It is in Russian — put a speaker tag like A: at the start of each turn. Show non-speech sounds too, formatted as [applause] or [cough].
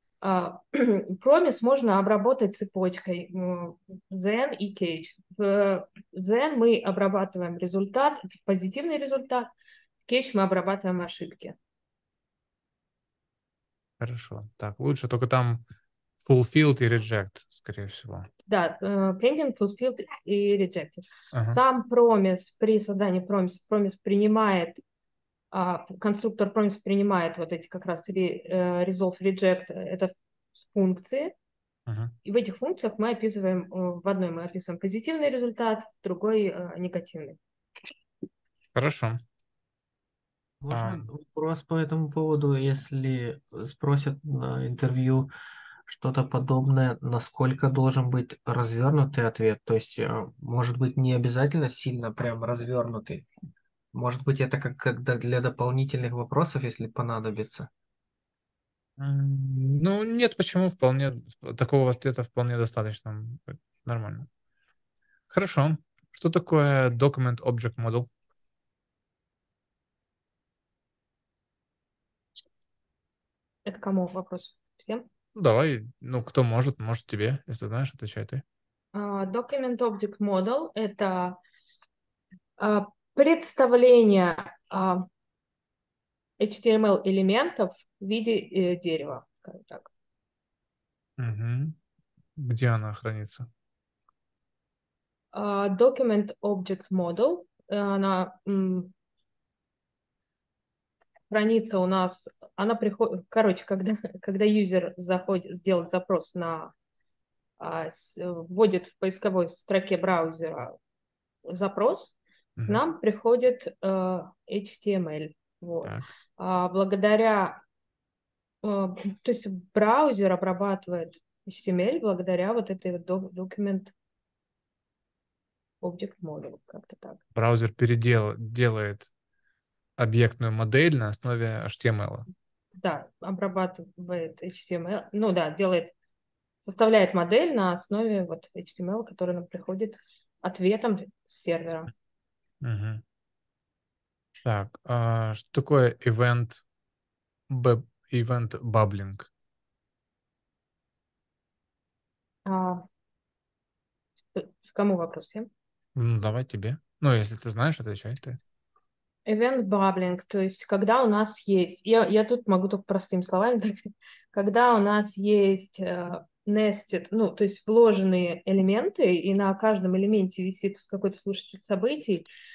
A: Uh, [clears throat] promise можно обработать цепочкой then и cage. В then мы обрабатываем результат, позитивный результат, cage мы обрабатываем ошибки.
B: Хорошо. Так, лучше только там fulfilled и reject, скорее всего.
A: Да, uh, pending, fulfilled и rejected.
B: Ага.
A: Сам promise при создании promise, promise принимает а, конструктор Promise принимает вот эти как раз э, resolve, reject, э, это функции,
B: uh-huh.
A: и в этих функциях мы описываем, э, в одной мы описываем позитивный результат, в другой негативный.
B: Хорошо.
C: Можно а... вопрос по этому поводу, если спросят на интервью что-то подобное, насколько должен быть развернутый ответ? То есть, может быть, не обязательно сильно прям развернутый, может быть, это как, как для дополнительных вопросов, если понадобится?
B: Ну, нет, почему? Вполне такого ответа вполне достаточно. Нормально. Хорошо. Что такое Document Object Model?
A: Это кому вопрос? Всем?
B: Ну, давай, ну, кто может, может тебе. Если знаешь, отвечай ты.
A: Uh, Document Object Model — это uh, представление а, HTML элементов в виде э, дерева, скажем так.
B: Угу. Где она хранится?
A: Uh, document Object Model, она м, хранится у нас, она приходит, короче, когда, [laughs] когда юзер заходит, сделает запрос на, а, вводит в поисковой строке браузера запрос, к нам приходит э, HTML. Вот. А, благодаря, э, [laughs] то есть браузер обрабатывает HTML благодаря вот этой вот документ Object Model, как-то так.
B: Браузер передел, делает объектную модель на основе HTML.
A: Да, обрабатывает HTML, ну да, делает, составляет модель на основе вот HTML, который нам приходит ответом с сервера.
B: Угу. Так, а что такое event, event bubbling?
A: А, кому вопрос? Я?
B: Ну, давай тебе. Ну, если ты знаешь, отвечай ты.
A: Event bubbling, то есть когда у нас есть, я, я тут могу только простыми словами, [laughs] когда у нас есть uh, nested, ну, то есть вложенные элементы, и на каждом элементе висит какой-то слушатель событий,